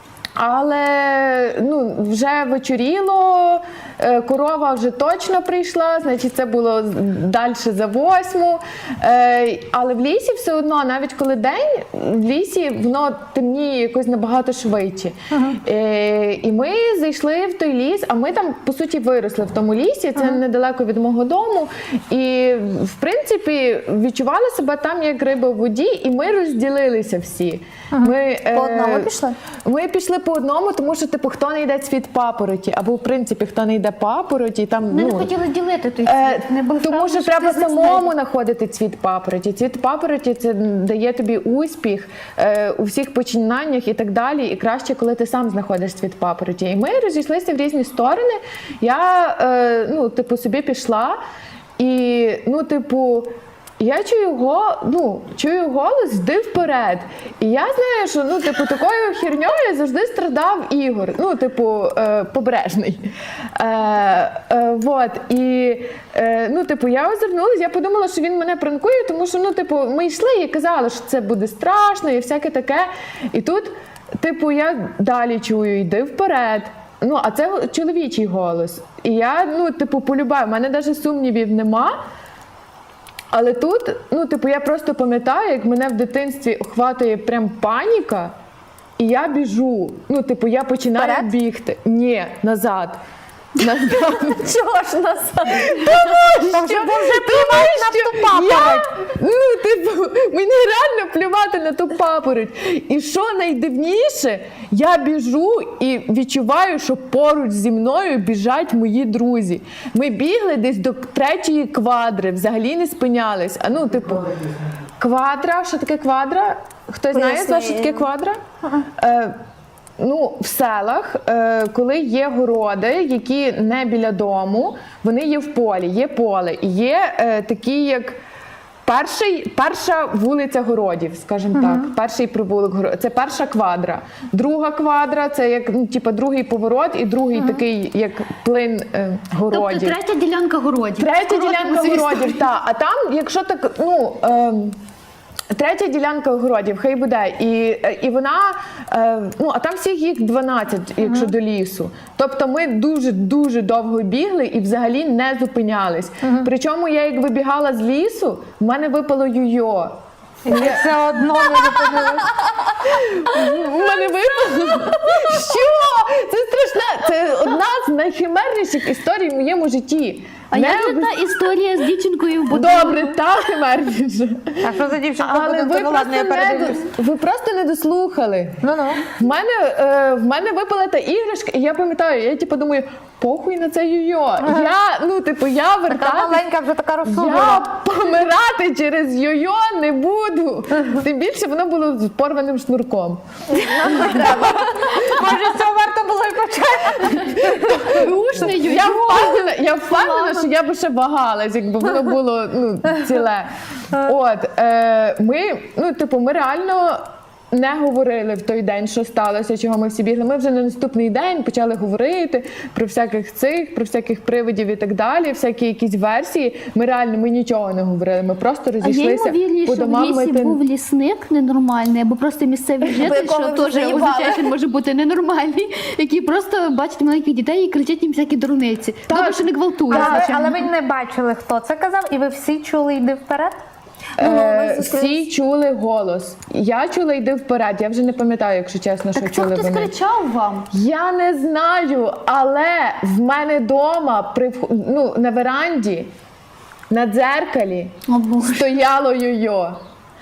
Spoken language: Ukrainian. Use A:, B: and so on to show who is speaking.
A: але ну, вже вечоріло, корова вже точно прийшла, значить це було далі за восьму. Е, Але в лісі все одно, навіть коли день, в лісі воно темніє якось набагато швидше. Е, І ми зайшли в той ліс, а ми там, по суті, виросли в тому лісі, це недалеко від мого дому. І, в принципі, відчували себе там як риба в воді, і ми розділилися всі. Ми,
B: По одному
A: е,
B: пішли?
A: ми пішли по одному, тому що типу хто не йде цвіт папороті, або в принципі хто не йде папороті, там
C: Ми
A: ну,
C: не хотіли ділити той
A: Е,
C: цвіт. Не був
A: тому що треба самому знаходити цвіт папороті. Цвіт папороті це дає тобі успіх е, у всіх починаннях і так далі. І краще, коли ти сам знаходиш цвіт папороті. І ми розійшлися в різні сторони. Я е, ну, типу, собі пішла і ну, типу. Я чую го, ну, чую голос, йди вперед. І я знаю, що ну, типу, такою херньою завжди страдав Ігор, ну, типу, е, побережний. Е, е, вот. І е, ну, типу, я озирнулася, я подумала, що він мене пранкує, тому що ну, типу, ми йшли і казали, що це буде страшно і всяке таке. І тут, типу, я далі чую, йди вперед. Ну, а це чоловічий голос. І я, ну, типу, полюбаю, в мене навіть сумнівів нема. Але тут, ну, типу, я просто пам'ятаю, як мене в дитинстві охватує прям паніка, і я біжу. Ну, типу, я починаю
B: Вперед?
A: бігти. Ні, назад.
B: Чого ж нас?
A: Тому що, тому що я, ну, типу, мені реально плювати на ту папороть. І що найдивніше, я біжу і відчуваю, що поруч зі мною біжать мої друзі. Ми бігли десь до третьої квадри, взагалі не спинялись. А ну, типу, квадра, що таке квадра? Хтось знає, що таке квадра? Е, Ну, в селах, е, коли є городи, які не біля дому, вони є в полі, є поле. І є е, такі, як перший, перша вулиця городів, скажімо так, перший провулок городів. Це перша квадра. Друга квадра це як ну, типу, другий поворот і другий такий, як плин е,
C: Тобто
A: городів.
C: третя ділянка городів.
A: Третя ділянка городів, так. А там, якщо так, ну. ем, Третя ділянка огородів, хай буде. І, е, і вона, е, ну а там всіх їх 12, якщо до лісу. Тобто ми дуже-дуже довго бігли і взагалі не зупинялись. Причому я як вибігала з лісу, в мене випало юйо.
B: Все одно не зупинилися.
A: У мене випало. Що? Це. Це одна з найхимерніших історій в моєму житті.
C: А
A: Не
C: як же та історія з дівчинкою в будинку?
A: Добре, та химерніша.
B: А що за дівчинка
A: Але
B: буде?
A: ви
B: То
A: просто,
B: я
A: не,
B: передивлюсь.
A: до- ви просто не дослухали.
B: Ну ну.
A: В мене, е, в мене випала та іграшка, і я пам'ятаю, я типу думаю, похуй на це йо-йо. Я, ну, типу, я
B: Така
A: вертатись,
B: маленька вже така
A: я помирати через йо-йо не буду. Тим більше воно було з порваним шнурком.
B: Може, цього
C: Рушне
A: Я впевнена, я впевнена, що я б ще вагалась, якби воно було ну, ціле. От, е, ми, ну, типу, ми реально. Не говорили в той день, що сталося, чого ми всі бігли. Ми вже на наступний день почали говорити про всяких цих, про всяких привидів і так далі, всякі якісь версії. Ми реально ми нічого не говорили. Ми просто розійшлися
C: ймовірність,
A: по
C: що в
A: домам
C: лісі
A: мити.
C: був лісник ненормальний, або просто місцевий житель,
B: якого
C: що
B: ви вже
C: теж
B: заїбали.
C: означає, що він може бути ненормальний, який просто бачить маленьких дітей і кричать їм всякі дурниці. Добре, що не гвалтує.
B: Але,
C: звичайно.
B: але ви не бачили, хто це казав, і ви всі чули йди вперед?
A: Е, всі чули голос. Я чула йди вперед. Я вже не пам'ятаю, якщо чесно, що
C: Так це
A: чули
C: хтось
A: вони.
C: кричав вам.
A: Я не знаю, але в мене вдома при вх- ну, на веранді на дзеркалі
C: О, Боже.
A: стояло йо-йо